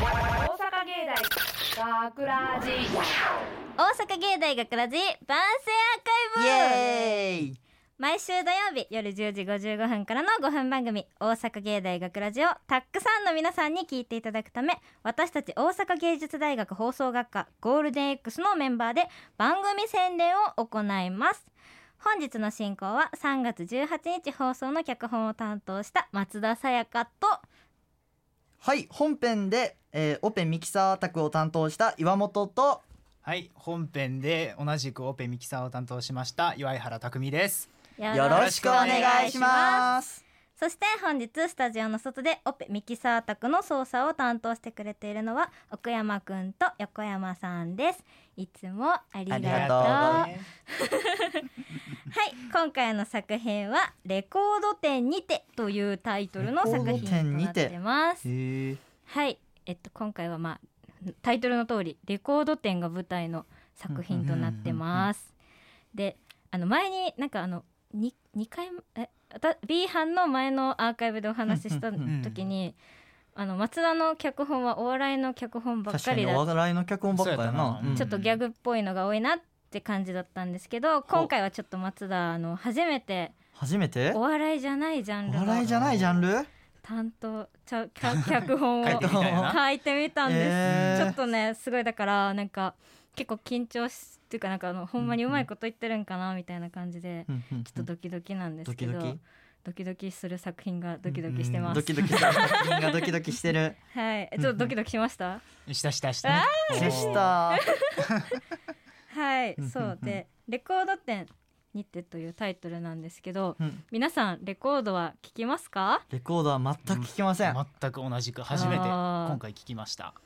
学ラジ大阪芸大学ラジ番イ宣アーカイブエーイ毎週土曜日夜10時55分からの5分番組「大阪芸大学ラジオ」たくさんの皆さんに聞いていただくため私たち大阪芸術大学放送学科ゴールデン X のメンバーで番組宣伝を行います本日の進行は3月18日放送の脚本を担当した松田さやかとはい本編で、えー、オペミキサー宅を担当した岩本とはい、本編で同じくオペミキサーを担当しました岩井原拓実です。よろしくお願いしますそして本日スタジオの外でオペミキサー宅の操作を担当してくれているのは奥山くんと横山さんですいつもありがとうありがとうはねい今回の作品はレコード店にてというタイトルの作レコード品店とになっててますへえ。はいえっと今回はまあタイトルの通りレコード店が舞台の作品となってますであの前になんかあの 2, 二回えあた B 班の前のアーカイブでお話ししたうんうんうん時にあの松田の脚本はお笑いの脚本ばっ確かかりにだお笑いの脚本ばっかやなそうやったなうんちょっとギャグっぽいのが多いなって感じだったんですけど今回はちょっと松田あの初めて初めてお笑いじゃないジャンおル笑いのじゃないジャンル担当ちゃか脚本を書いてみたい な。書いてみたんです。えちょーっとねすごいだからなんか結構緊張しっていうかなんかあのほんまにうまいこと言ってるんかなみたいな感じでうんうんちょっとドキドキなんですけど、ドキドキドキドキする作品がドキドキしてます、ドキドキする作品がドキドキし てるはいえちょっとドキドキしましたしたしたした。でしたはいうんそうで「レコード店にて」というタイトルなんですけどうん皆さんレコードは聞きますかレコードは全く聞きません全く同じく初めてあー今回聞きました。